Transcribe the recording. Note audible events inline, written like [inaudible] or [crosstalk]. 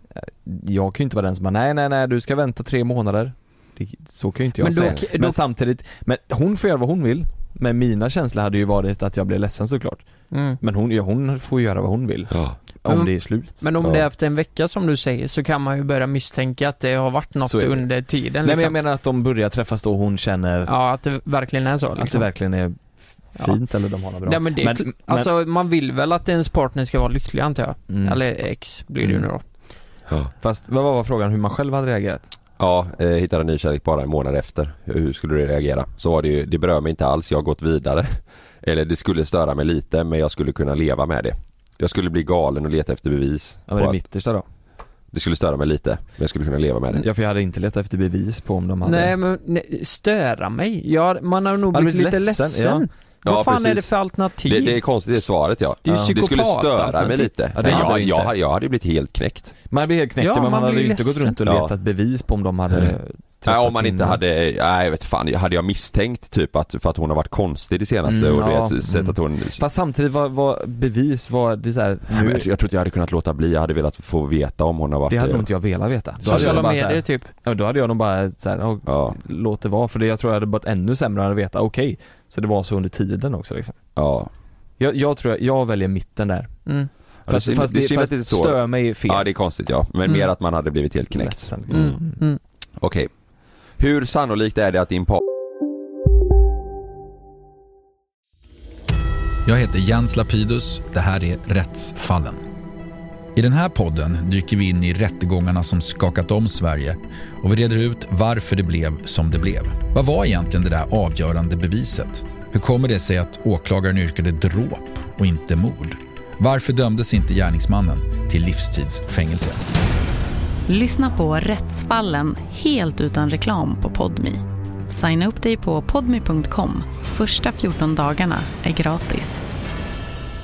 Jag kan ju inte vara den som bara nej nej nej du ska vänta tre månader. Det, så kan ju inte jag Men då- säga. då- men samtidigt, men hon får göra vad hon vill. Men mina känslor hade ju varit att jag blev ledsen såklart. Mm. Men hon, ja, hon får göra vad hon vill. Ja. Om Men- det är slut. Men om Ja. det är efter en vecka som du säger så kan man ju börja misstänka att det har varit något Så är det. under tiden Nej men jag liksom. menar att de börjar träffas då hon känner Ja, att det verkligen är så Typ. Att det liksom. verkligen är Ja. fint eller de har något bra. Nej, men det, är Men- kl- men- alltså man vill väl att ens partner ska vara lycklig antar jag. Mm. Eller ex blir det ju nu Mm. då. Ja. Fast vad var vad frågan, hur man själv hade reagerat? Ja, eh, hittade en ny kärlek bara en månad efter. Hur skulle du reagera? Så var det ju, det berör mig inte alls, jag har gått vidare. [laughs] Eller det skulle störa mig lite men jag skulle kunna leva med det. Jag skulle bli galen och leta efter bevis. Ja, men på det att mittersta då? det skulle störa mig lite men jag skulle kunna leva med det. Ja för jag hade inte letat efter bevis på om de hade... Nej men nej, störa mig? Ja, man har nog Har du blivit lite blivit ledsen. ledsen? Ja. Vad Ja, fan är precis. det för alternativ? Det, det är konstigt, det är svaret ja. Det är ju Det skulle störa mig psykopatalternativ. lite. Ja, det Nej, hade jag, du inte. jag, hade- jag hade ju blivit helt knäckt. Man blir helt knäckt Ja, men man, man hade blir ju inte gått ledsen. runt och Ja. letat bevis på om de hade Nej, träffats om man inte innan. hade, nej jag vet fan, hade jag misstänkt typ att, för att hon har varit konstig det senaste Mm, och du ja, vet, sett mm. att hon Fast samtidigt var, var bevis, var det så här, Men alltså, nu, jag, jag tror inte jag hade kunnat låta bli, jag hade velat få veta om hon har varit det hade nog inte jag velat veta. Då hade jag Sociala nog bara så medier här, typ. ja, då hade jag nog bara så här, ja, Ja, låt det vara för det, jag tror jag hade varit ännu sämre att veta, okej. Så det var så under tiden också liksom. ja. Jag, jag tror jag, jag väljer mitten där. Mm. Ja, det är Fast, synd- fast, det är det, synd att fast det är så. stör mig fel. Ja det är konstigt ja, men Mm. mer att man hade blivit helt knäckt. Ledsen, liksom. Mm. Mm. Mm. Okej. Hur sannolikt är det att din par... Jag heter Jens Lapidus. Det här är Rättsfallen. I den här podden dyker vi in i rättegångarna som skakat om Sverige och vi reder ut varför det blev som det blev. Vad var egentligen det där avgörande beviset? Hur kommer det sig att åklagaren yrkade dråp och inte mord? Varför dömdes inte gärningsmannen till livstidsfängelse? Lyssna på Rättsfallen helt utan reklam på Podmi. Signa upp dig på podmi.com. Första 14 dagarna är gratis.